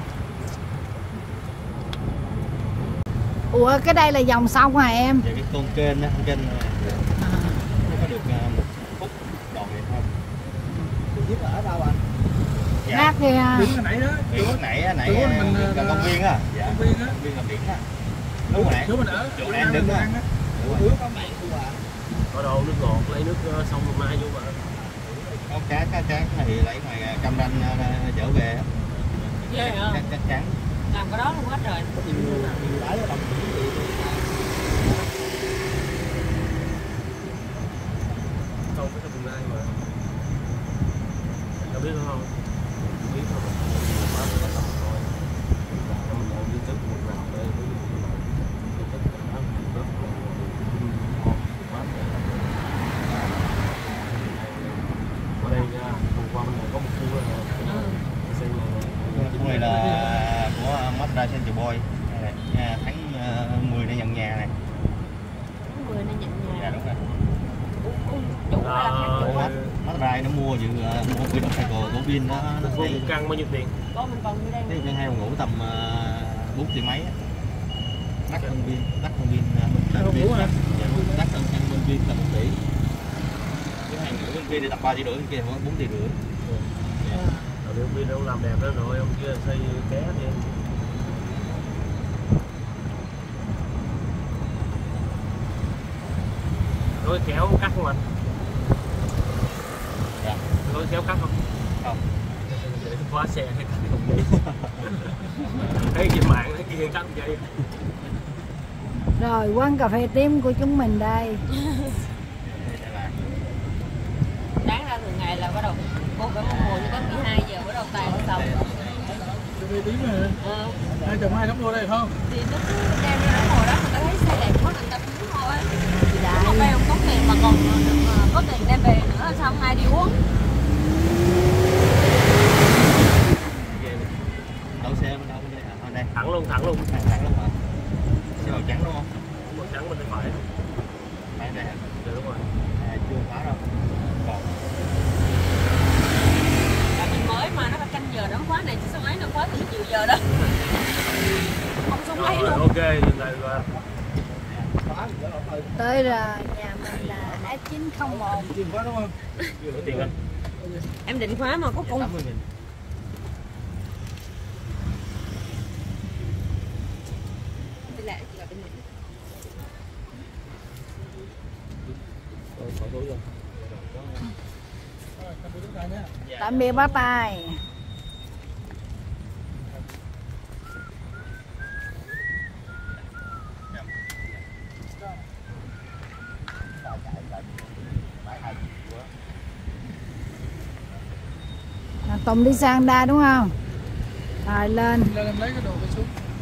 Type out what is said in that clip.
Ủa cái đây là dòng sông hả em? Về cái con kênh đó con kênh này nó có được à, một phút đoạn này không Giúp ở đâu anh? Dạ rác kìa biển hồi nãy đó. Biển lúc nãy á, nãy mình, là à, công viên á. dạ. công viên á. Công viên là biển á. Đúng rồi nè chỗ mình ở Chỗ anh đứng á. ăn á đúng rồi ở đâu nước ngọt lấy nước ờ, sông mai vô mà con cá cá trắng thì lấy ngoài à, cam ranh trở về cá trắng làm cái đó luôn hết rồi sông cái sông mai mà đâu biết không Không biết không Má nó có tầm thôi mình làm liên tức một lần đây với liên tức cả rất là ngon mát ở đây qua mình có một khu là xây khu này là của Mazda Central Boy. Này, tháng à, 10 này nhận nhà này. Người nên nhận dạ nhà đúng rồi. Chủ hay là chủ Mazda nó mua dự à, mua cái đồng cycle của pin nó nó xây một căn bao nhiêu tiền? có mình còn như đây cái căn hai phòng ngủ tầm 4 triệu mấy á. đắt hơn pin đắt hơn pin phòng ngủ hả? dạ, đắt hơn căn bên pin là 1 tỷ cái hai ngủ bên kia thì tầm 3 tỷ rưỡi bên kia khoảng 4 tỷ rưỡi Ở đây pin đâu làm đẹp đó rồi, ông kia xây ké đi. Rồi kéo cắt không anh? dạ Rồi kéo cắt không? không Để khóa xe hay cắt không đi. Thấy trên mạng thấy kia cắt vậy. rồi quán cà phê tím của chúng mình Đây là đáng ra thường ngày là bắt đầu cô phải ngồi cho tới 12 giờ bắt đầu tan xong. Cà phê tím mà. Ờ, hai chồng hai đóng vô đây không? Thì nó cứ đem ra đó ngồi đó người ta thấy xe đẹp quá người ta muốn thôi Thì mà đại bây không có tiền mà còn được ờ, có tiền đem về nữa sao không ai đi uống đậu xe bên đâu bên đây hả ở đây Thẳng luôn, thẳng luôn. thẳng thẳng luôn hả xe màu trắng đúng không Màu trắng bên tay phải. phải đây hả Dạ đúng rồi. à, chưa khóa đâu còn là mình mới mà nó phải canh giờ đóng khóa này chứ sao ấy nó khóa từ nhiều giờ đó không xuống ấy Rồi, luôn ok, dừng lại rồi. tới rồi nhà mình là S901 tiền quá đúng không Có tiền anh. em cùng 80 nghìn chỉ là bên nhá tạm biệt bye bye À, Tùng đi sang đa đúng không? Rồi lên